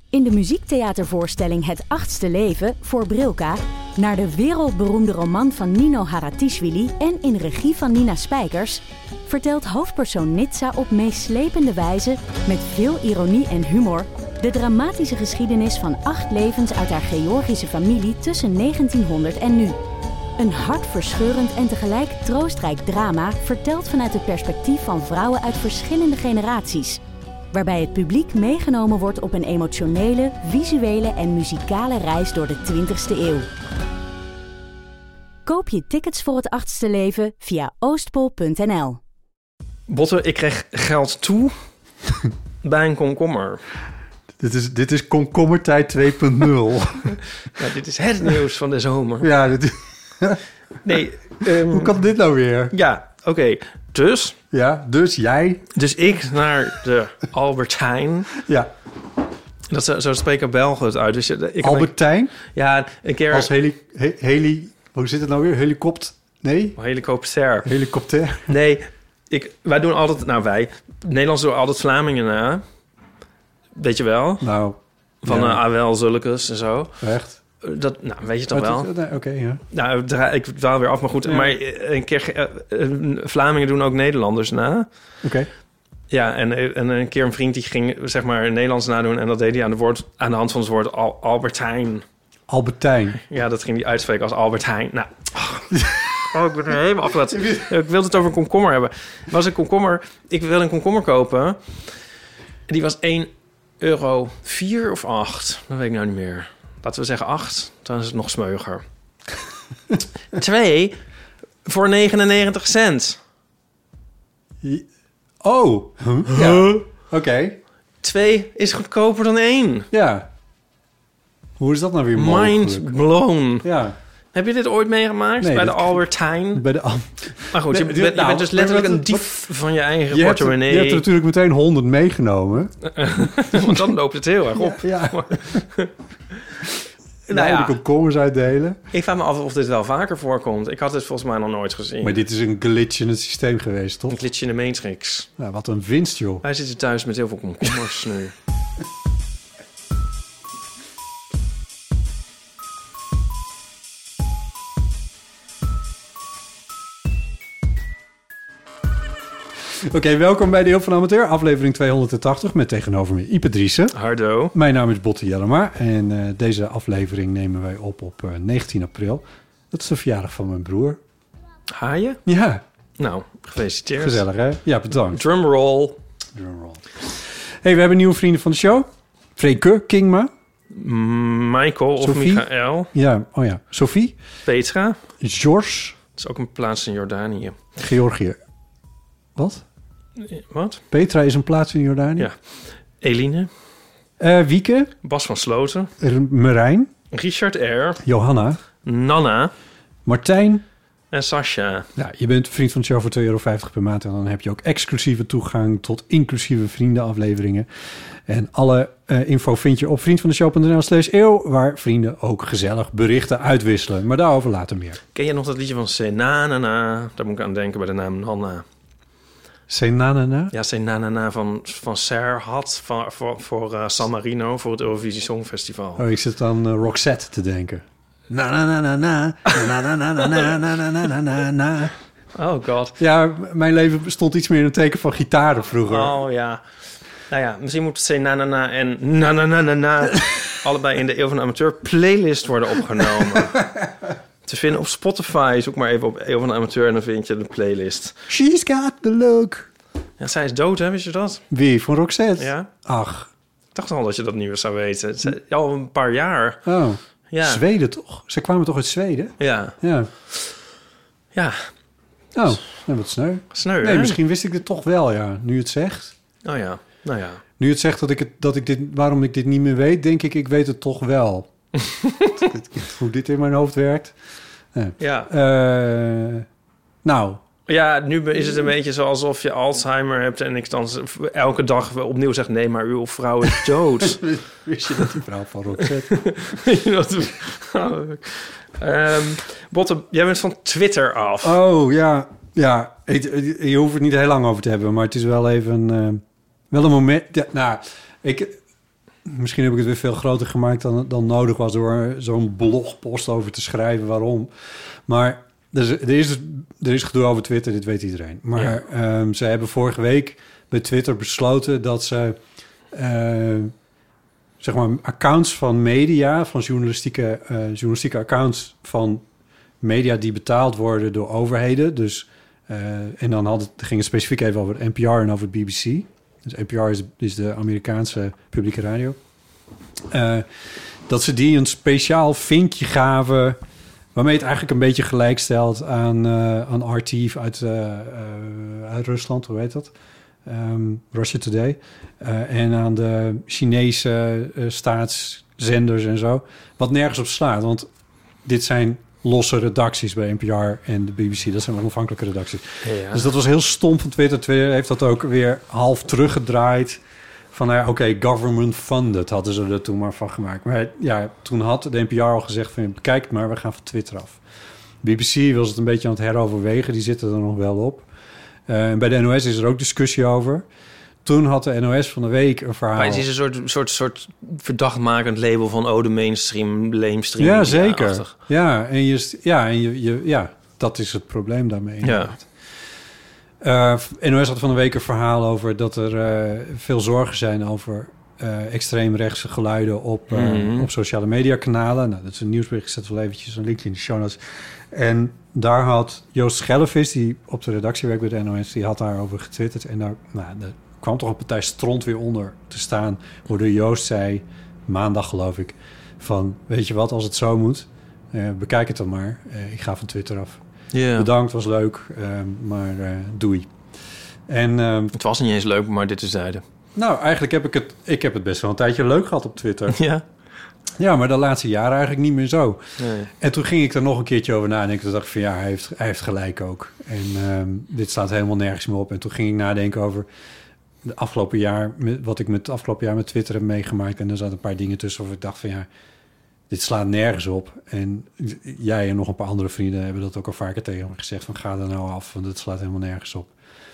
In de muziektheatervoorstelling Het Achtste Leven voor Brilka naar de wereldberoemde roman van Nino Haratischvili en in regie van Nina Spijkers vertelt hoofdpersoon Nitsa op meeslepende wijze met veel ironie en humor de dramatische geschiedenis van acht levens uit haar Georgische familie tussen 1900 en nu. Een hartverscheurend en tegelijk troostrijk drama verteld vanuit het perspectief van vrouwen uit verschillende generaties. Waarbij het publiek meegenomen wordt op een emotionele, visuele en muzikale reis door de 20ste eeuw. Koop je tickets voor het achtste leven via oostpol.nl. Botte, ik kreeg geld toe bij een komkommer. Dit is, dit is komkommertijd 2.0. Ja, dit is het nieuws van de zomer. ja, dit is- Nee, ehm, hoe kan dit nou weer? ja, oké. Dus, Ja, dus jij. dus ik naar de Albert Heijn. Ja, Dat, zo zo spreken Belgen het uit. Dus eh, ik heb Albertijn. een- ja, een keer Als heli, he- heli... Hoe zit het nou weer? Helicopt... Nee? helikopter. Helikopter. Nee, ik, wij doen altijd, nou wij, Nederlands doen altijd Vlamingen na. Weet je wel? Nou, Van Ja. eh Awel Zulkes en zo. echt. Eh, Dat, nou, weet je toch Maar wel? het is- nee, Oké, ja. Nou, dra- ik dwaal weer af, maar goed. Ja. Maar een keer, ge- eh, eh, Vlamingen doen ook Nederlanders na. Oké. Ja, en, en een keer een vriend die ging zeg maar Nederlands nadoen... en dat deed hij aan de, woord, aan de hand van het woord Al- Albertijn. Albertijn. Ja, dat ging hij uitspreken als Albert Heijn. Nou, oh, ik ben er helemaal afgelaten. Ik wilde het over een komkommer hebben. Er was een komkommer. Ik wilde een komkommer kopen. En Die was 1 euro 4 of 8. Dat weet ik nou niet meer. Laten we zeggen 8. Dan is het nog smeuger. 2 voor 99 cent. Oh. Huh? Ja. Oké. 2 is goedkoper dan 1. Ja. Hoe is dat nou weer mogelijk? Mind blown. Ja. Heb je dit ooit meegemaakt Nee, bij de dit- Albert Heijn? Bij de, am- Maar goed, Nee, je, dit- bent- je nou, bent dus maar letterlijk wat- een dief van je eigen je, hebt, er- portemonnee. je hebt er natuurlijk meteen 100 meegenomen. Want dan loopt het heel erg op. Ja. Nou ja, de komkommers uitdelen. ik vraag me af of dit wel vaker voorkomt. Ik had dit volgens mij nog nooit gezien. Maar dit is een glitch in het systeem geweest, toch? Een glitch in de matrix. Nou, wat een winst, joh. Wij zitten thuis met heel veel komkommers nu. Oké, welkom bij de Heel van Amateur, aflevering 280 met tegenover me Ipe Driessen. Hardo. Mijn naam is Botte Jellema en eh, deze aflevering nemen wij op op eh, 19 april. Dat is de verjaardag van mijn broer. Haaien? Ja, Nou, gefeliciteerd. gezellig hè? Ja, bedankt. Drumroll. Drumroll. hey, we hebben nieuwe vrienden van de show. Freke Kingma. Michael of Sophie? Michael. Ja, oh ja. Sophie. Petra. Dat George. is ook een plaats in Jordanië. Georgië. Wat? Wat? Petra is een plaats in Jordanië. Ja. Eline. Eh, Wieke. Bas van Sloten. R- Merijn. Richard R. Johanna. Nana. Martijn. En Sasha. Ja, je bent vriend van de show voor 2,50 euro per maand. En dan heb je ook exclusieve toegang tot inclusieve vriendenafleveringen. En alle eh, info vind je op vriendvandeshow.nl slash eeuw... waar vrienden ook gezellig berichten uitwisselen. Maar daarover later meer. Ken je nog dat liedje van Senanana? Daar moet ik aan denken bij de naam Nana. Senanana. Ja, zijn na-na-na van, van Serhat van, voor, voor eh, San Marino voor het Eurovisie Songfestival. Oh, ik zit aan eh, Roxette te denken. Na na na na na, na na na na na na na na na na na. Oh god. Ja, m- mijn leven stond iets meer in het teken van gitaren vroeger. Oh ja. Nou ja, misschien moet zijn na-na-na en na-na-na-na-na allebei in de Eeuw van de Amateur playlist worden opgenomen. Te vinden op Spotify. Zoek maar even op Eeuw van de Amateur en dan vind je de playlist. She's got the look. Ja, zij is dood, hè? Wist je dat? Wie, van Roxette? Ja. Ach, Ik dacht al dat je dat nu eens zou weten. Ze- Al een paar jaar. oh. Ja. Zweden toch? Ze kwamen toch uit Zweden? Ja. Ja. Ja. Oh, nou, wat sneu. Sneu, Nee, hè? misschien wist ik dit toch wel, ja. Nu het zegt. Oh ja. Nou ja. Nu het zegt dat ik, het, dat ik dit, waarom ik dit niet meer weet, denk ik, ik weet het toch wel. Hoe dit in mijn hoofd werkt. Ja. Eh, nou, Ja, nu be- is het een beetje zo alsof je Alzheimer hebt en ik dan z- elke dag opnieuw zeg: nee, maar uw vrouw is dood. Wist je dat die vrouw van Roxette? Dat- Ehm, Botte, jij bent van Twitter af. Oh ja, ja. Ik- ik- je hoeft het niet heel lang over te hebben, maar het is wel even eh, wel een moment. Ja, nou, ik, misschien heb ik het weer veel groter gemaakt dan, dan nodig was door zo'n blogpost over te schrijven waarom. Maar er is, er is, dus, er is gedoe over Twitter, dit weet iedereen. Maar Ja. ehm, ze hebben vorige week bij Twitter besloten dat ze. eh, zeg maar, accounts van media, van journalistieke, eh, journalistieke accounts van media die betaald worden door overheden. Dus, eh, en dan had het, ging het specifiek even over NPR en over het BBC. Dus NPR is, is de Amerikaanse publieke radio. Eh, dat ze die een speciaal vinkje gaven... waarmee het eigenlijk een beetje gelijk stelt aan, eh aan RT uit, eh, eh, uit Rusland. Hoe heet dat? Ehm, Russia Today. Eh, en aan de Chinese eh, staatszenders en zo. Wat nergens op slaat, want dit zijn losse redacties bij NPR en de BBC. Dat zijn onafhankelijke redacties. Ja. Dus dat was heel stom van Twitter. Twitter heeft dat ook weer half teruggedraaid. Van nou ja, oké, government funded hadden ze er toen maar van gemaakt. Maar ja, toen had de NPR al gezegd van bekijk het maar, we gaan van Twitter af. BBC was het een beetje aan het heroverwegen, die zitten er nog wel op. Eh, en bij de NOS is er ook discussie over. Toen had de NOS van de week een verhaal. Maar het is dus een soort, soort, soort verdachtmakend label van... oh, de mainstream, lamestream. Ja, zeker. achtig. Ja, en, je, st- ja, en je, je, ja, dat is het probleem daarmee. inderdaad. Eh, NOS had van de week een verhaal over dat er eh, veel zorgen zijn over eh, extreemrechtse geluiden op, eh, Mhm. op sociale mediakanalen. Nou, dat is een nieuwsbericht. Ik zet wel eventjes een linkje in de show notes. En daar had Joost Schellevis, die op de redactie werkt bij de NOS, die had daarover getwitterd. En daar, nou, daar kwam toch een partij stront weer onder te staan. Waardoor Joost zei, maandag geloof ik, van weet je wat, als het zo moet, eh, bekijk het dan maar. Eh, ik ga van Twitter af. Ja. Bedankt, was leuk, ehm, maar eh, doei. En ehm, Het was niet eens leuk, maar dit is zijde. nou, eigenlijk heb ik het, ik heb het best wel een tijdje leuk gehad op Twitter. Ja. ja, maar de laatste jaren eigenlijk niet meer zo. Nee. En toen ging ik er nog een keertje over nadenken. Toen dacht ik van ja, hij heeft, hij heeft gelijk ook. En ehm, dit staat helemaal nergens meer op. En toen ging ik nadenken over de afgelopen jaar, met- wat ik met het afgelopen jaar met Twitter heb meegemaakt. En er zaten een paar dingen tussen waarvan ik dacht van ja, dit slaat nergens op. En jij en nog een paar andere vrienden hebben dat ook al vaker tegen me gezegd van ga er nou af, want dit slaat helemaal nergens op.